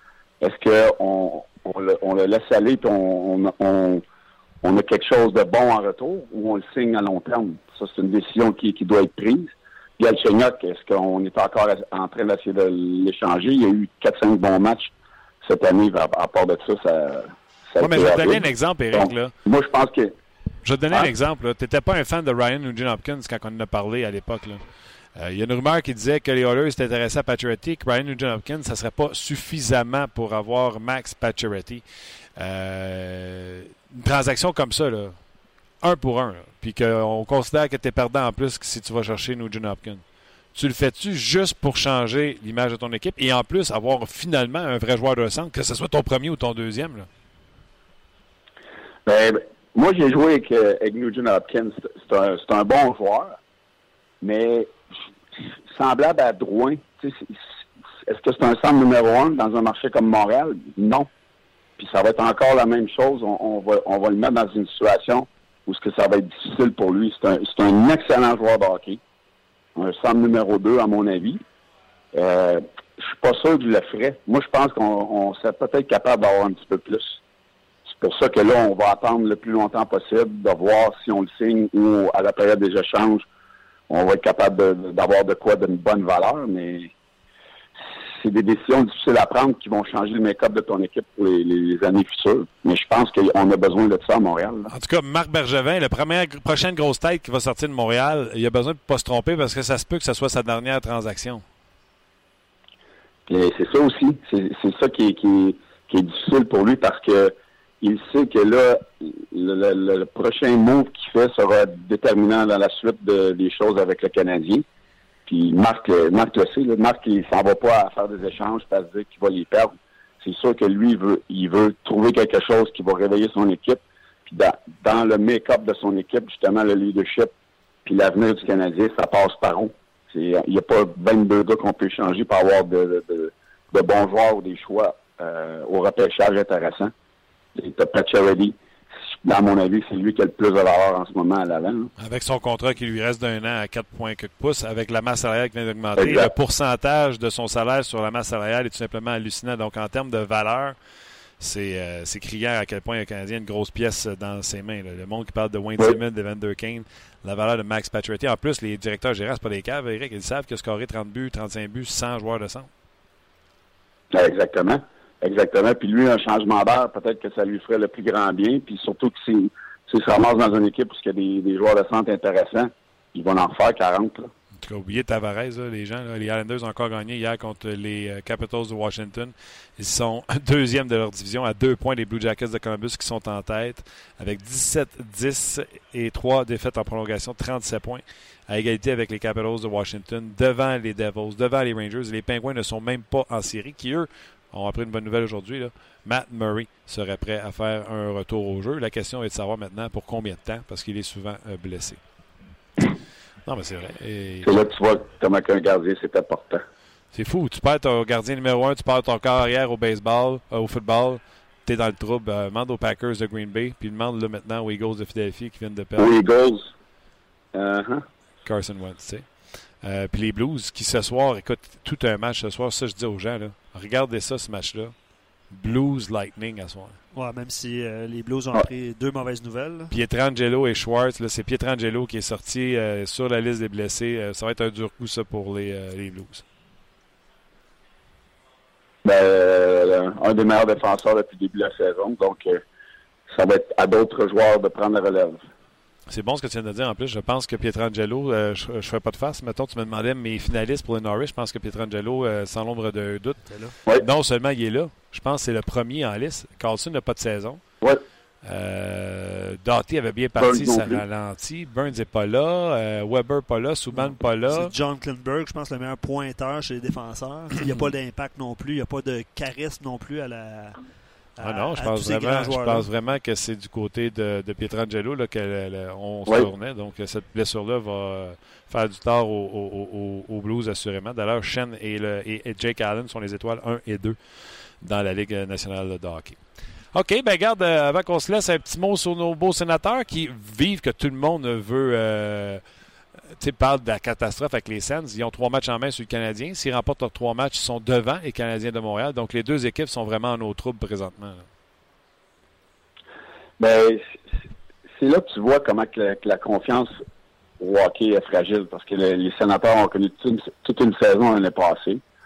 Est-ce qu'on on le, on le laisse aller et on, on, on, on a quelque chose de bon en retour ou on le signe à long terme? Ça, c'est une décision qui, qui doit être prise. Est-ce qu'on est encore en train d'essayer de l'échanger? Il y a eu 4-5 bons matchs cette année. À, part de ça, ça, ça Ouais, mais je vais te donner un exemple. Donc, Là. Moi, je pense que Je vais te donner un exemple. Tu n'étais pas un fan de Ryan Nugent Hopkins quand on en a parlé à l'époque. Euh, Il y a une rumeur qui disait que les Oilers étaient intéressés à Pacioretty, que Ryan Nugent Hopkins, ça ne serait pas suffisamment pour avoir Max Pacioretty. Euh, une transaction comme ça, là, un pour un, puis qu'on considère que tu es perdant en plus que si tu vas chercher Nugent Hopkins. Tu le fais-tu juste pour changer l'image de ton équipe et en plus avoir finalement un vrai joueur de centre, que ce soit ton premier ou ton deuxième? Ben, moi, j'ai joué avec, euh, avec Hopkins. C'est- un, bon joueur, mais semblable à Drouin. Est-ce que c'est un centre numéro un dans un marché comme Montréal? Non. Puis ça va être encore la même chose. On va, on va le mettre dans une situation où ce que ça va être difficile pour lui. C'est un, un excellent joueur de hockey. Un centre numéro 2, à mon avis. Euh, je suis pas sûr je le ferais. Moi, je pense qu'on on serait peut-être capable d'avoir un petit peu plus. C'est pour ça que là, on va attendre le plus longtemps possible de voir si on le signe ou à la période des échanges, on va être capable d'avoir de, quoi d'une bonne valeur, mais c'est des décisions difficiles à prendre qui vont changer le make-up de ton équipe pour les, les années futures. Mais je pense qu'on a besoin de ça à Montréal. là. En tout cas, Marc Bergevin, la première prochaine grosse tête qui va sortir de Montréal, il a besoin de ne pas se tromper parce que ça se peut que ce soit sa dernière transaction. C'est ça aussi. C'est c'est ça qui est, qui, est, qui est difficile pour lui parce que il sait que là, le, le- le prochain move qu'il fait sera déterminant dans la suite de- des choses avec le Canadien. Puis Marc, le- Marc le sait. Marc, il s'en va pas à faire des échanges, se dire qu'il va les perdre. C'est sûr que lui, il veut, il veut trouver quelque chose qui va réveiller son équipe. Puis dans, le make-up de son équipe, justement, le leadership, puis l'avenir du Canadien, ça passe par où? C'est- Il n'y a pas 22 gars qu'on peut changer pour avoir de, de, bons joueurs ou des choix euh, au repêchage intéressant. T'as Pacioretty. Dans mon avis, c'est lui qui a le plus de valeur en ce moment à l'avant. Avec son contrat qui lui reste d'un an à 4 points quelques pouces, avec la masse salariale qui vient d'augmenter, le pourcentage de son salaire sur la masse salariale est tout simplement hallucinant. Donc, en termes de valeur, c'est euh, c'est criant à quel point le Canadien a une grosse pièce dans ses mains. là. Le monde qui parle de Wayne Oui. Simmons, de Vander Kane, la valeur de Max Pacioretty. En plus, les directeurs gérants, c'est pas des caves, Eric. Ils savent que scorer 30 buts, 35 buts sans joueur de centre. Exactement. Exactement. Puis lui, un changement d'air, peut-être que ça lui ferait le plus grand bien. Puis surtout que s'il s'il se ramasse dans une équipe où il y a des, joueurs de centre intéressants, ils vont en faire 40. Là. En tout cas, oubliez Tavares, les gens. les Islanders ont encore gagné hier contre les euh, Capitals de Washington. Ils sont deuxièmes de leur division à deux points des Blue Jackets de Columbus qui sont en tête avec 17-10 et trois défaites en prolongation, 37 points à égalité avec les Capitals de Washington devant les Devils, devant les Rangers. Les Penguins ne sont même pas en série qui, eux, ont appris une bonne nouvelle aujourd'hui. Matt Murray serait prêt à faire un retour au jeu. La question est de savoir maintenant pour combien de temps parce qu'il est souvent euh, blessé. Non, mais c'est vrai. Et- C'est là que tu vois comment un gardien, c'est important. C'est fou. Tu perds ton gardien numéro un, tu perds ton corps arrière au baseball, euh, au football. T'es dans le trouble. Euh, demande aux Packers de Green Bay, puis demande là maintenant aux Eagles de Philadelphie qui viennent de perdre aux Eagles? Uh-huh. Carson Wentz, tu sais. Euh, puis les Blues qui ce soir, écoute, tout un match ce soir, ça je dis aux gens, là, regardez ça ce match-là. Blues Lightning à soir. Ouais, même si euh, les Blues ont Ouais. pris deux mauvaises nouvelles. Pietrangelo et Schwartz, là, c'est Pietrangelo qui est sorti euh, sur la liste des blessés. Euh, ça va être un dur coup, ça, pour les, euh, les Blues. Ben, euh, un des meilleurs défenseurs depuis le début de la saison. Donc, euh, ça va être à d'autres joueurs de prendre la relève. C'est bon ce que tu viens de dire. En plus, je pense que Pietrangelo, euh, je ne fais pas de face. Mettons, tu me demandais mes finalistes pour le Norris. Je pense que Pietrangelo, euh, sans l'ombre d'un doute. Oui. non seulement il est là, je pense que c'est le premier en liste. Carlson n'a pas de saison. Ouais. Euh, Doughty avait bien parti, Burns non ça ralentit. Burns n'est pas là. Euh, Weber pas là. Subban pas là. C'est John Klinberg, je pense, le meilleur pointeur chez les défenseurs. Il n'y a pas d'impact non plus. Il n'y a pas de charisme non plus à la. À- Ah non, je à pense, vraiment, je pense vraiment que c'est du côté de, de Pietrangelo qu'on se Oui. tournait. Donc, euh, cette blessure-là va euh, faire du tort aux au, au, au Blues, assurément. D'ailleurs, Shen et, le, et, et Jake Allen sont les étoiles 1 et 2 dans la Ligue nationale de hockey. OK, ben garde, euh, avant qu'on se laisse, un petit mot sur nos beaux sénateurs qui vivent que tout le monde veut... Euh, tu sais, parle de la catastrophe avec les Sens. Ils ont trois matchs en main sur le Canadien. S'ils remportent leurs trois matchs, ils sont devant les Canadiens de Montréal. Donc, les deux équipes sont vraiment en eau trouble présentement. Ben, c'est- là que tu vois comment que la, confiance au hockey est fragile parce que le- les sénateurs ont connu toute une, toute une saison l'année passée.